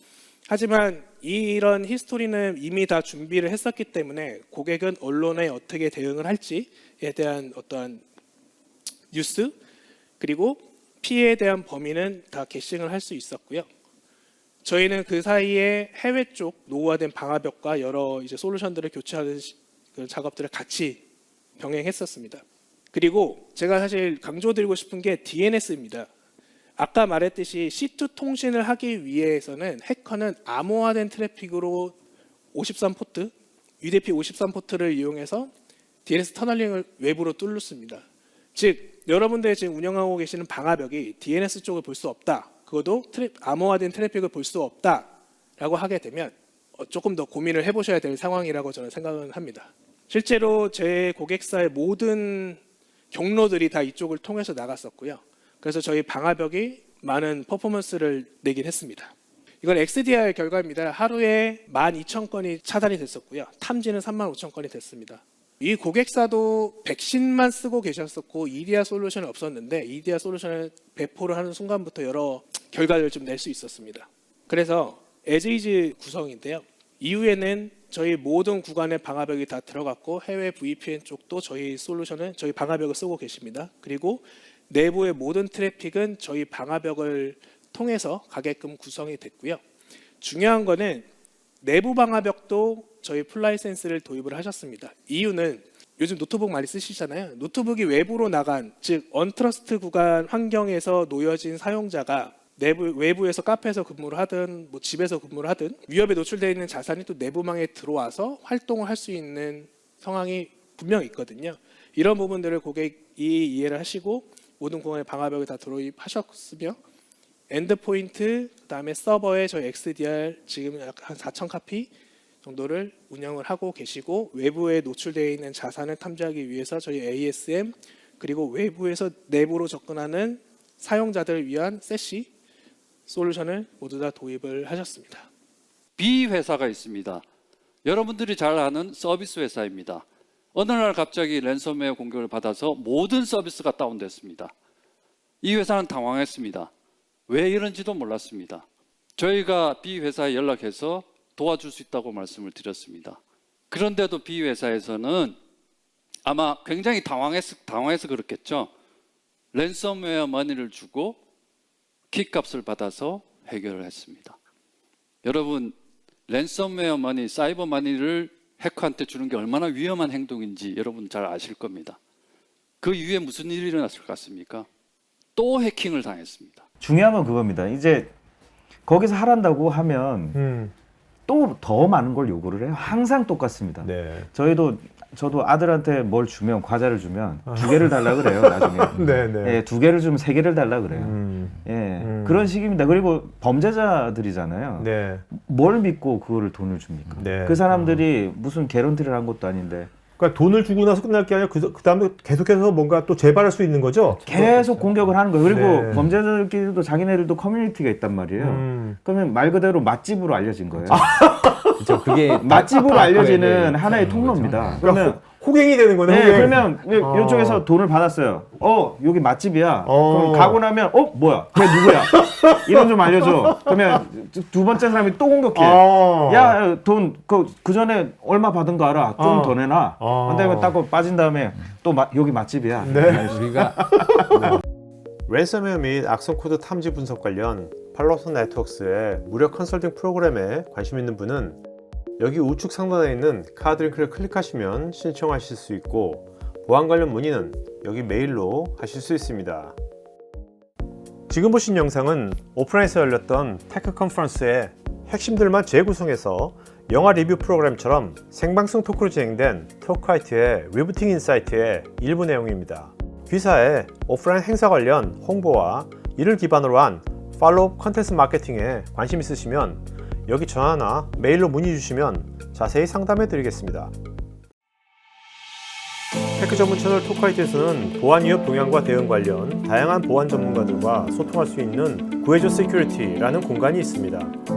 하지만 이런 히스토리는 이미 다 준비를 했었기 때문에 고객은 언론에 어떻게 대응을 할지에 대한 어떠한 뉴스 그리고 피해에 대한 범위는 다 게싱을 할 수 있었고요. 저희는 그 사이에 해외 쪽 노후화된 방화벽과 여러 이제 솔루션들을 교체하는 시- 그 작업들을 같이 병행했었습니다. 그리고 제가 사실 강조드리고 싶은 게 DNS입니다. 아까 말했듯이 C2 통신을 하기 위해서는 해커는 암호화된 트래픽으로 53포트, UDP 53포트를 이용해서 DNS 터널링을 외부로 뚫습니다. 즉 여러분들이 지금 운영하고 계시는 방화벽이 DNS 쪽을 볼 수 없다. 그것도 트래, 암호화된 트래픽을 볼 수 없다라고 하게 되면 어, 조금 더 고민을 해보셔야 될 상황이라고 저는 생각을 합니다. 실제로 제 고객사의 모든 경로들이 다 이쪽을 통해서 나갔었고요. 그래서 저희 방화벽이 많은 퍼포먼스를 내긴 했습니다. 이건 XDR 결과입니다. 하루에 12,000건이 차단이 됐었고요. 탐지는 35,000건이 됐습니다. 이 고객사도 백신만 쓰고 계셨었고 EDR 솔루션이 없었는데 EDR 솔루션을 배포를 하는 순간부터 여러 결과를 좀 낼 수 있었습니다. 그래서 에즈이즈 구성인데요. 이후에는 저희 모든 구간의 방화벽이 다 들어갔고 해외 VPN 쪽도 저희 솔루션은 저희 방화벽을 쓰고 계십니다. 그리고 내부의 모든 트래픽은 저희 방화벽을 통해서 가게끔 구성이 됐고요. 중요한 거는 내부 방화벽도 저희 플라이센스를 도입을 하셨습니다. 이유는 요즘 노트북 많이 쓰시잖아요. 노트북이 외부로 나간 즉 언트러스트 구간 환경에서 놓여진 사용자가 내부 외부에서 카페에서 근무를 하든 뭐 집에서 근무를 하든 위협에 노출되어 있는 자산이 또 내부망에 들어와서 활동을 할 수 있는 상황이 분명히 있거든요. 이런 부분들을 고객이 이해를 하시고 모든 공간의 방화벽을 다 도입하셨으며 엔드포인트 그다음에 서버에 저희 XDR 지금 약한 4천 카피 정도를 운영을 하고 계시고 외부에 노출되어 있는 자산을 탐지하기 위해서 저희 ASM 그리고 외부에서 내부로 접근하는 사용자들을 위한 세시 솔루션을 모두 다 도입을 하셨습니다. B 회사가 있습니다. 여러분들이 잘 아는 서비스 회사입니다. 어느 날 갑자기 랜섬웨어 공격을 받아서 모든 서비스가 다운됐습니다. 이 회사는 당황했습니다. 왜 이런지도 몰랐습니다. 저희가 B 회사에 연락해서 도와줄 수 있다고 말씀을 드렸습니다. 그런데도 B 회사에서는 아마 굉장히 당황해서, 당황해서 그렇겠죠. 랜섬웨어 머니를 주고 킥값을 받아서 해결을 했습니다. 여러분, 랜섬웨어 머니, 사이버 머니를 해커한테 주는 게 얼마나 위험한 행동인지 여러분 잘 아실 겁니다. 그 이후에 무슨 일이 일어났을 것 같습니까? 또 해킹을 당했습니다. 중요한 건 그겁니다. 이제 거기서 하란다고 하면 음, 또 더 많은 걸 요구를 해요. 항상 똑같습니다. 네. 저희도 저도 아들한테 뭘 주면 과자를 주면 두 개를 달라 그래요. 나중에. 네, 네. 예, 두 개를 주면 세 개를 달라 그래요. 음, 예, 음. 그런 식입니다. 그리고 범죄자들이잖아요. 네. 뭘 믿고 그거를 돈을 줍니까? 네. 그 사람들이 무슨 개런티를 한 것도 아닌데 그러니까 돈을 주고 나서 끝날 게 아니라 그, 그 다음에 계속해서 뭔가 또 재발할 수 있는 거죠? 계속 공격을 하는 거예요. 그리고 네. 범죄자들끼리도 자기네들도 커뮤니티가 있단 말이에요. 음. 그러면 말 그대로 맛집으로 알려진 거예요. 그렇죠. 그게 맛집으로 알려지는 네, 하나의 그런 통로입니다. 거죠. 그러면 호갱이 되는 거네. 네, 호갱. 그러면 요- 어. 요쪽에서 돈을 받았어요. 어, 여기 맛집이야. 어. 그럼 가고 나면 어, 뭐야? 걔 누구야? 이름 좀 알려줘. 그러면 두- 두 번째 사람이 또 공격해. 어. 야, 돈, 그, 그 전에 얼마 받은 거 알아? 좀 어. 더 내놔. 어. 근데 딱 빠진 다음에 또 마- 여기 맛집이야. 네. 우리가 랜섬웨어 및 악성 코드 탐지 분석 관련 팔로스 네트워크스의 무료 컨설팅 프로그램에 관심 있는 분은 여기 우측 상단에 있는 카드 링크를 클릭하시면 신청하실 수 있고 보안 관련 문의는 여기 메일로 하실 수 있습니다. 지금 보신 영상은 오프라인에서 열렸던 테크 컨퍼런스의 핵심들만 재구성해서 영화 리뷰 프로그램처럼 생방송 토크로 진행된 토크하이트의 리부팅 인사이트의 일부 내용입니다. 귀사의 오프라인 행사 관련 홍보와 이를 기반으로 한 팔로우 컨텐츠 마케팅에 관심 있으시면 여기 전화나 메일로 문의 주시면 자세히 상담해 드리겠습니다. 테크 전문 채널 토크하이트에서는 보안 위협 동향과 대응 관련 다양한 보안 전문가들과 소통할 수 있는 구해줘 시큐리티라는 공간이 있습니다.